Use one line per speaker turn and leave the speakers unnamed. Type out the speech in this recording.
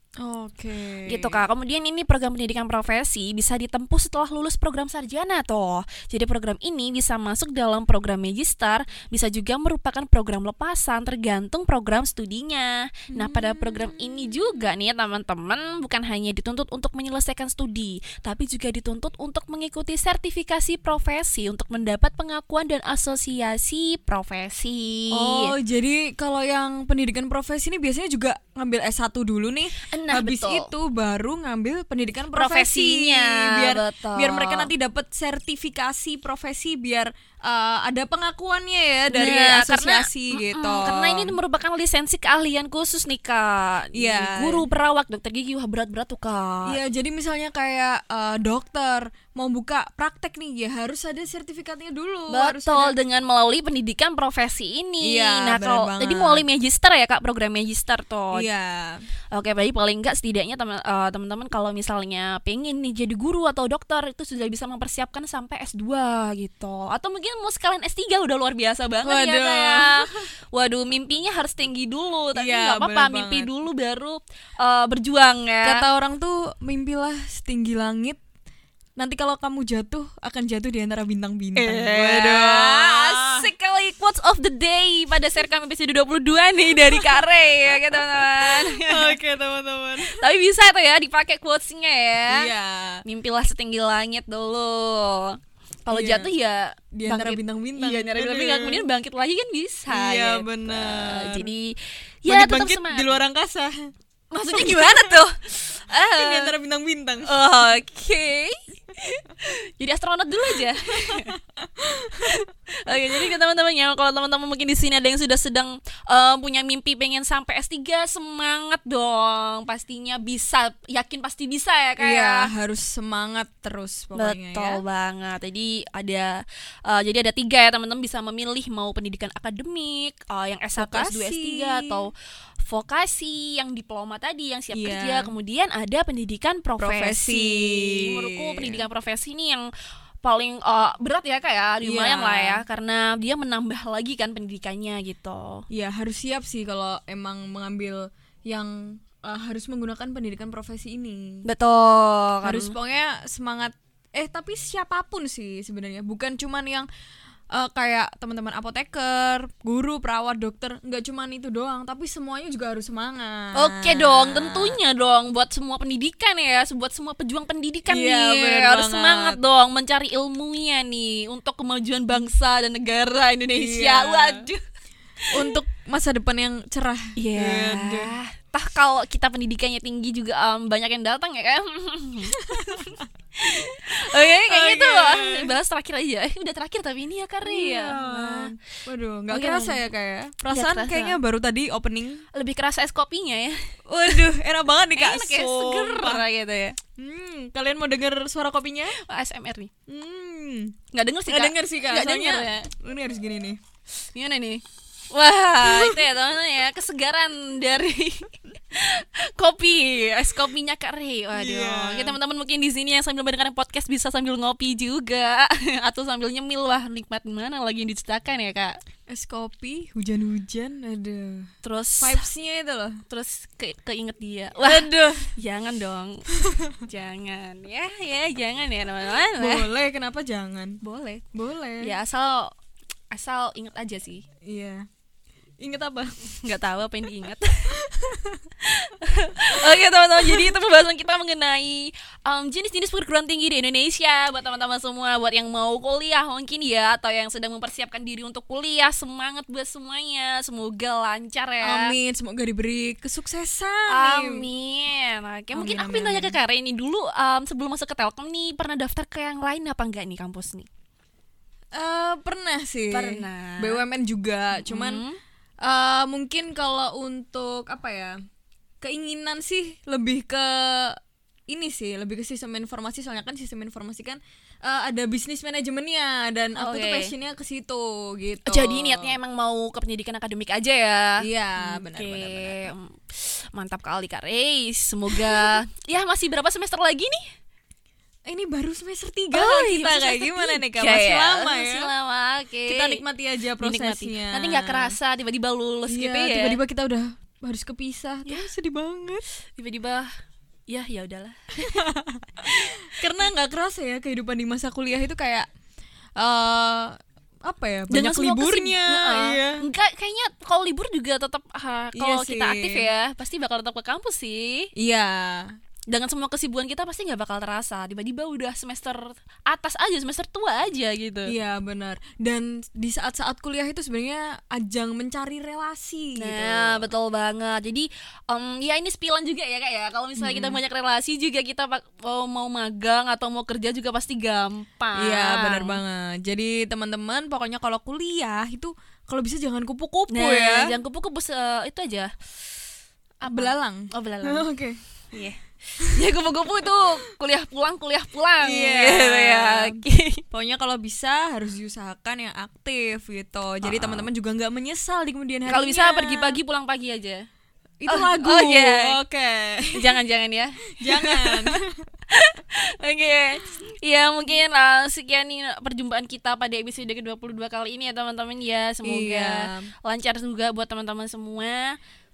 Oke.
Gitu kak. Kemudian ini program pendidikan profesi bisa ditempuh setelah lulus program sarjana toh. Jadi program ini bisa masuk dalam program magister, bisa juga merupakan program lepasan tergantung program studinya. Nah pada program ini juga nih ya teman-teman bukan hanya dituntut untuk menyelesaikan studi, tapi juga dituntut untuk mengikuti sertifikasi profesi untuk mendapat pengakuan dan asosiasi profesi.
Oh,
Iya.
jadi kalau yang pendidikan profesi ini biasanya juga ngambil S1 dulu nih.
Nah,
habis
betul.
itu baru ngambil pendidikan profesi.
Profesinya,
biar
betul.
biar mereka nanti dapat sertifikasi profesi biar eh, ada pengakuannya ya dari
Nah,
asosiasi
karena,
gitu.
mm-mm, karena ini merupakan lisensi keahlian khusus nih kak. Di
Iya.
Guru, perawat, dokter gigi, wah berat-berat tuh kak.
Iya, jadi misalnya kayak eh, dokter mau buka praktek nih ya harus ada sertifikatnya dulu. harus
Betul dengan melalui pendidikan profesi ini.
Iya,
nah
benar
kalau
banget.
tadi melalui magister ya kak program magister
ada-
tuh.
Iya.
Oke, berarti paling enggak setidaknya teman- eh, teman-teman kalau misalnya pengen nih jadi guru atau dokter itu sudah bisa mempersiapkan sampai S2 gitu. Atau mungkin mau sekalian S3 udah luar biasa banget ya
Waduh.
Kak, ya. Waduh, mimpinya harus tinggi dulu, tapi
Iya,
nggak apa-apa,
bener
mimpi
banget.
dulu baru eh, berjuang ya.
Kata orang tuh mimpilah setinggi langit. Nanti kalau kamu jatuh akan jatuh di antara bintang-bintang.
Eh. Waduh. Asik kali quotes of the day pada Serkam episode 22 nih dari Kare ya oke, teman-teman.
Oke, teman-teman.
Tapi bisa tuh ya dipakai quotesnya ya.
Iya.
Mimpilah setinggi langit dulu. Kalau
Iya.
jatuh ya
Di antara
bangkit.
bintang-bintang.
Iya, di antara
Bener.
bintang kemudian bangkit lagi kan bisa.
Iya,
gitu.
benar.
Jadi ya tetap
Bangkit-bangkit
semangat.
di luar angkasa. Eh.
Maksudnya gimana tuh?
Di
Ah.
Iya, antara bintang-bintang.
Oke. jadi astronot dulu aja. Oke, jadi ke teman-teman ya, kalau teman-teman mungkin di sini ada yang sudah sedang eh, punya mimpi pengen sampai S3, semangat dong. Pastinya bisa, yakin pasti bisa ya kayak.
Iya, harus semangat terus pokoknya
Betul
ya.
banget. Jadi ada eh, jadi ada tiga ya teman-teman bisa memilih mau pendidikan akademik, eh, yang S1, S2, S3
Vokasi.
atau vokasi yang diploma tadi yang siap
Iya.
kerja. Kemudian ada pendidikan profesi.
Profesi.
Menurutku pendidikan profesi ini yang paling eh, berat ya kayak
Iya.
lumayan lah ya karena dia menambah lagi kan pendidikannya gitu.
Iya, harus siap sih kalau emang mengambil yang eh, harus menggunakan pendidikan profesi ini.
Betul.
harus pokoknya semangat eh tapi siapapun sih sebenarnya bukan cuman yang eh, kayak teman-teman apoteker, guru, perawat, dokter, nggak cuman itu doang, tapi semuanya juga harus semangat.
Oke dong, tentunya dong buat semua pendidikan ya, buat semua pejuang pendidikan
Iya,
nih
bener
harus
banget.
semangat dong mencari ilmunya nih untuk kemajuan bangsa dan negara Indonesia.
Iya.
Waduh.
Untuk masa depan yang cerah.
Iya.
Aduh.
Tah kalau kita pendidikannya tinggi juga em, banyak yang datang ya kan. Oke, kayak
Oke.
gitu. Bahas terakhir aja. Eh, Udah terakhir tapi ini ya
Iya.
Kari ya. Wah.
Waduh, nggak
Oke,
kerasa
dong.
ya kayak. Perasaan
Iya, kerasa.
kayaknya baru tadi opening.
Lebih kerasa es kopinya ya.
Waduh, enak banget nih kak.
Enak ya, seger
Sumpah.
gitu ya.
Hmm, kalian mau denger suara kopinya?
ASMR nih.
Hmm.
Nggak denger sih,
Nggak
Kak.
denger sih kak.
Nggak
soalnya
denger ya.
Ini harus gini nih.
Gimana nih? Wah, itu ya teman-teman ya, kesegaran dari kopi, es kopinya Kak Rey. Waduh.
Iya.
Oke, teman-teman mungkin di sini yang sambil mendengarkan podcast bisa sambil ngopi juga atau sambil nyemil wah, nikmat mana lagi yang diciptakan ya, Kak.
Es kopi, hujan-hujan, ada
Terus
vibes-nya itu loh.
terus ke keinget dia. Wah,
Waduh,
jangan dong. jangan. Ya, ya, jangan ya, teman-teman. Wah,
boleh kenapa jangan?
Boleh.
Boleh.
Ya, asal asal inget aja sih.
Iya. Ingat apa?
nggak tahu apa yang diingat oke teman-teman jadi itu pembahasan kita mengenai um, jenis-jenis perguruan tinggi di Indonesia buat teman-teman semua buat yang mau kuliah mungkin ya atau yang sedang mempersiapkan diri untuk kuliah semangat buat semuanya semoga lancar ya
Amin, semoga diberi kesuksesan.
Amin. Oke, mungkin
Amin,
aku minta
amin,
tanya ke Kak ini dulu um, sebelum masuk ke Telkom nih pernah daftar ke yang lain apa enggak nih kampus nih?
Eh, pernah sih.
Pernah.
BUMN juga, cuman
Hmm.
eh, mungkin kalau untuk apa ya? Keinginan sih lebih ke ini sih, lebih ke sistem informasi soalnya kan sistem informasi kan eh, ada bisnis manajemennya dan aku tuh
Oke.
passionnya ke situ gitu.
Jadi niatnya emang mau ke pendidikan akademik aja ya?
Iya,
Oke,
benar benar benar.
mm, Mantap kali Kak Reis. Semoga ya masih berapa semester lagi nih?
Ini baru semester 3
iya,
kita
semester
kayak gimana nih Kak?
tiga
Masih lama ya.
Iya, Masih lama. Oke.
Kita nikmati aja
Dinikmati.
prosesnya.
Nanti nggak kerasa tiba-tiba lulus
Iya,
gitu ya.
Tiba-tiba kita udah harus kepisah. Tuh, sedih banget.
tiba-tiba ya ya udahlah.
Karena nggak kerasa ya kehidupan di masa kuliah itu kayak eh apa ya? Banyak
Dengan semua
liburnya.
kesibuk- Heeh.
Iya.
Enggak, kayaknya kalau libur juga tetap ah, kalau
Iya
kita
sih.
aktif ya, pasti bakal tetap ke kampus sih.
Iya.
Dengan semua kesibukan kita pasti nggak bakal terasa. Tiba-tiba udah semester atas aja, semester tua aja gitu.
Iya, benar. Dan di saat-saat kuliah itu sebenarnya ajang mencari relasi
Nah,
gitu.
betul banget. Jadi, em, ya ini spilan juga ya kak ya. Kalau misalnya kita banyak relasi juga kita pak- mau mau magang atau mau kerja juga pasti gampang.
Iya benar
Kan.
banget. Jadi teman-teman pokoknya kalau kuliah itu kalau bisa jangan kupu-kupu
Nah,
ya. Ah,
jangan kupu-kupu se- itu aja. Apa?
Belalang.
Oh belalang.
Oke.
Iya. ya kupu-kupu itu kuliah pulang kuliah pulang.
Iya.
Gitu ya. Oke.
Pokoknya kalau bisa harus diusahakan yang aktif gitu. Jadi
Ah.
teman-teman juga nggak menyesal di kemudian hari.
Kalau bisa pergi pagi pulang pagi aja.
Itu
Oh,
lagu.
oh, iya.
Oke.
Jangan-jangan ya.
Jangan.
Oke, ya mungkin uh, sekian nih perjumpaan kita pada episode ke-22 kali ini ya teman-teman ya. Semoga
Iya.
lancar juga buat teman-teman semua.